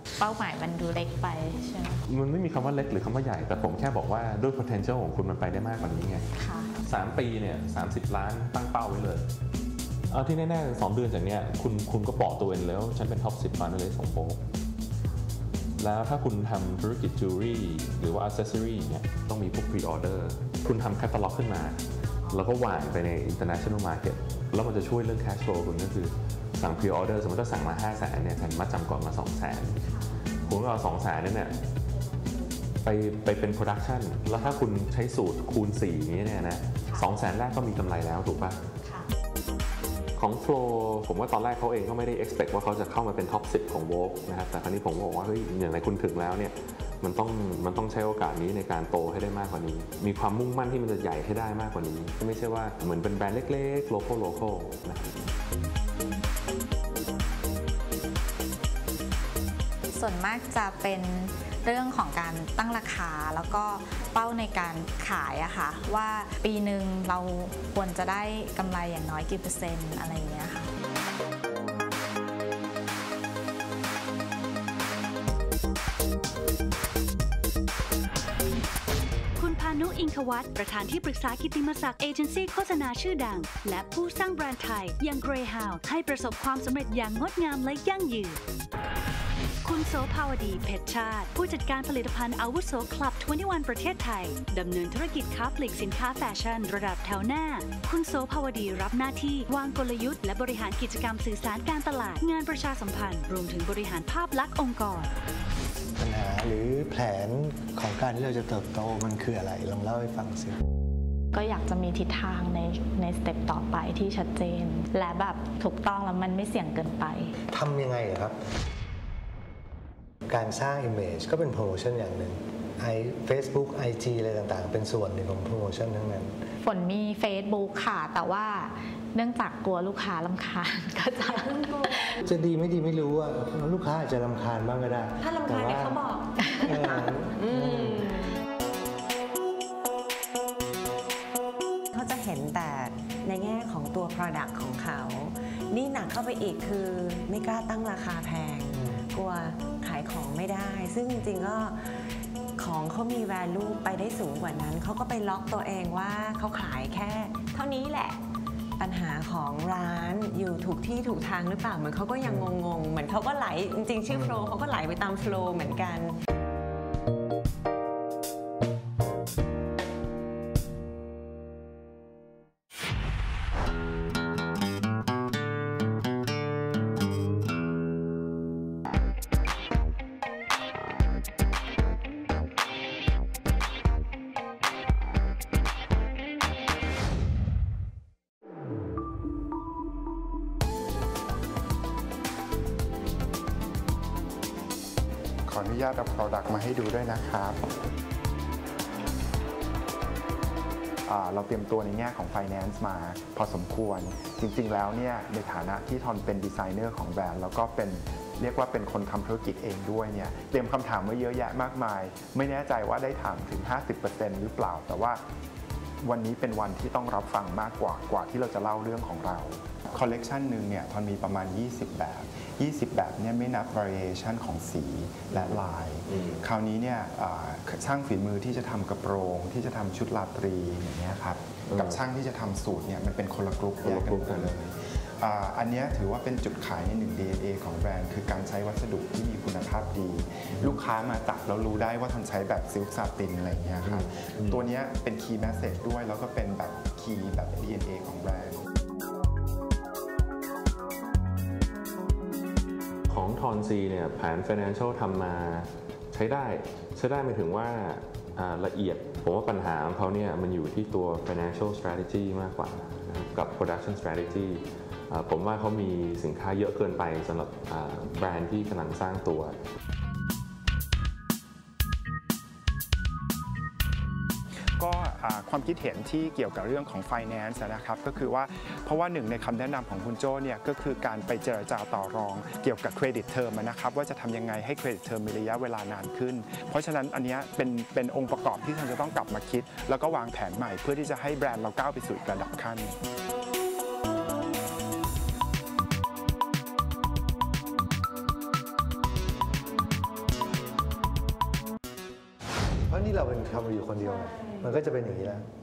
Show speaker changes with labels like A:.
A: เป้าหมายมันดูเล็กไปใช่ไหม
B: มันไม่มีคำว่าเล็กหรือคำว่าใหญ่ แต่ผมแค่บอกว่าด้วย potential ของคุณมันไปได้มากกว่านี้ไง
A: ค่ะ
B: สามปีเนี่ยสาล้านตั้งเป้าไว้เลย เอาที่แน่ๆสองเดือนจากเนี้ยคุณคุณก็บอกตัวเองแล้วฉันเป็นท็อปสิบฟันเลยของโป๊กแล้วถ้าคุณทำธุรกิจจูรี่หรือว่าอ c เซสซอรี่เนี่ยต้องมีพวกพรีออเดอร์คุณทำแคตตาล็อกขึ้นมา แล้วก็วางไปใน international market แล้วมันจะช่วยเรื่อง cash flow คุณก็คือ สั่งพรีออเดอร์สมมติถ้าสั่งมา5 0 0แสนเนี่ยแทนมัดจำก่อนมา 2 0 0แสนคุณก็เอา2 0 0แสนนั่นเนี่ยไปไปเป็นโปรดักชันแล้วถ้าคุณใช้สูตรคูณ 4 อย่างนี้เนี่ยนะสองแสนแรกก็มีกำไรแล้วถูกปะ
A: ค่ะ
B: ของ Flow ผมว่าตอนแรกเขาเองก็ไม่ได้ expect ว่าเขาจะเข้ามาเป็นท็อป 10 ของ v o g นะครับแต่คราวนี้ผมก็บอกว่าเฮ้ยอย่างไรคุณถึงแล้วเนี่ยมันต้องมันต้องใช้โอกาสนี้ในการโตให้ได้มากกว่านี้ มีความมุ่งมั่นที่มันจะใหญ่ให้ได้มากกว่านี้ ไม่ใช่ว่าเหมือนเป็นแบรนด์เล็กๆ local local นะครับ
A: ส่วนมากจะเป็นเรื่องของการตั้งราคาแล้วก็เป้าในการขายอะค่ะว่าปีหนึ่งเราควรจะได้กำไรอย่างน้อยกี่เปอร์เซ็นต์อะไรอย่างเงี้ยค่ะ
C: คุณพานุอิงควัตประธานที่ปรึกษากิตติมศักดิ์เอเจนซี่โฆษณาชื่อดัง และผู้สร้างแบรนด์ไทยอย่าง Greyhound ให้ประสบความสำเร็จอย่างงดงามและยั่งยืน คุณโสภาวดีเพชรชาติ ผู้จัดการผลิตภัณฑ์อาวุโสคลับ 21 ประเทศไทย ดำเนินธุรกิจค้าปลีกสินค้าแฟชั่น ระดับแถวหน้า คุณโสภาวดีรับหน้าที่วางกลยุทธ์และบริหารกิจกรรมสื่อสารการตลาด งานประชาสัมพันธ์ รวมถึงบริหารภาพลักษณ์องค์กร
D: ปัญหาหรือแผนของการที่เราจะเติบโตมันคืออะไรลองเล่าให้ฟังสิ
A: ก็อยากจะมีทิศทางในในสเต็ปต่อไปที่ชัดเจน และแบบถูกต้องแล้วมันไม่เสี่ยงเกินไป
D: ทำยังไงอะครับ การสร้าง Image ก็เป็นโปรโมชั่นอย่างหนึ่งไอ Facebook IG อะไรต่างๆ เป็นส่วนหนึ่งของโปรโมชั่นทั้งนั้น
A: ฝนมี Facebook ค่ะ แต่ว่าเนื่องจากกลัวลูกค้าลำคาญก็จะ
D: จะดีไม่ดีไม่รู้อะลูกค้าอาจจะรำคาญบ้างก็ได้
E: ถ้ารำคาญเนี่ยเขาบอก
D: เอออืม
E: เขาจะเห็นแต่ในแง่ของตัว Product ของเขา นี่หนักเข้าไปอีกคือไม่กล้าตั้งราคาแพง กลัวขายของไม่ได้ ซึ่งจริงๆก็ของเขามี value ไปได้สูงกว่านั้น เขาก็ไปล็อกตัวเองว่าเขาขายแค่ เท่านี้แหละ ปัญหาของร้านอยู่ถูกที่ถูกทางหรือเปล่า เหมือนเขาก็ยังงงๆ เหมือนเขาก็ไหล จริงๆ ชื่อโฟล์เขาก็ไหลไปตามโฟล์เหมือนกัน
F: ออนุญาตเอา Product มาให้ดูด้วยนะครับเราเตรียมตัวในแง่ของ Finance มาพอสมควร จริงๆ แล้วเนี่ยในฐานะที่ทอนเป็นดีไซเนอร์ของแบรนด์แล้วก็เป็นเรียกว่าเป็นคนทำธุรกิจเองด้วยเนี่ยเตรียมคำถามไว้เยอะแยะมากมาย ไม่แน่ใจว่าได้ถามถึง 50%หรือเปล่า แต่ว่า วันนี้เป็นวันที่ต้องรับฟังมากกว่ากว่าที่เราจะเล่าเรื่องของเราคอลเลกชันหนึ่งเนี่ยทอนมีประมาณ 20 แบบ 20 แบบเนี่ยไม่นับ variation ของสีและลาย คราวนี้เนี่ยอ่าช่างฝีมือที่จะทำกระโปรงที่จะทำชุดราตรีอย่างเงี้ยครับกับช่างที่จะทำสูตรเนี่ยมันเป็นคนละกลุ่ม
B: คน
F: แย
B: ละ
F: ก
B: กลุ่
F: กัน
B: ม
F: ไปเลย อ่าอันเนี้ยถือว่าเป็นจุดขายในหนึ่ง DNA ของแบรนด์ คือการใช้วัสดุที่มีคุณภาพดี ลูกค้ามาจับแล้วรู้ได้ว่าทอนใช้แบบซิลค์ซาตินอะไรอย่างเงี้ยครับตัวเนี้ยเป็น key message ด้วย แล้วก็เป็นแบบ key แบบ DNA ของแบรนด์
B: ของทอนซีเนี่ยแผน financial ทำมาใช้ได้ ใช้ได้หมายถึงว่าอ่าละเอียด ผมว่าปัญหาของเขาเนี่ยมันอยู่ที่ตัว financial strategy มากกว่านะครับกับ production strategy อ่า ผมว่าเขามีสินค้าเยอะเกินไปสำหรับแบรนด์ที่กำลังสร้างตัว
F: ก็ความคิดเห็นที่เกี่ยวกับเรื่องของ finance นะครับก็คือว่าเพราะว่าหนึ่งในคำแนะนำของคุณโจ้เนี่ยก็คือการไปเจรจาต่อรองเกี่ยวกับเครดิตเทอมนะครับว่าจะทำยังไงให้เครดิตเทอมมีระยะเวลานานขึ้น เพราะฉะนั้นอันนี้เป็นเป็นองค์ประกอบที่ท่านจะต้องกลับมาคิด แล้วก็วางแผนใหม่เพื่อที่จะให้แบรนด์เราก้าวไปสู่ระดับขั้
D: น เราเป็นทำอยู่คนเดียวไงมันก็จะเป็นอย่างนี้แล้ว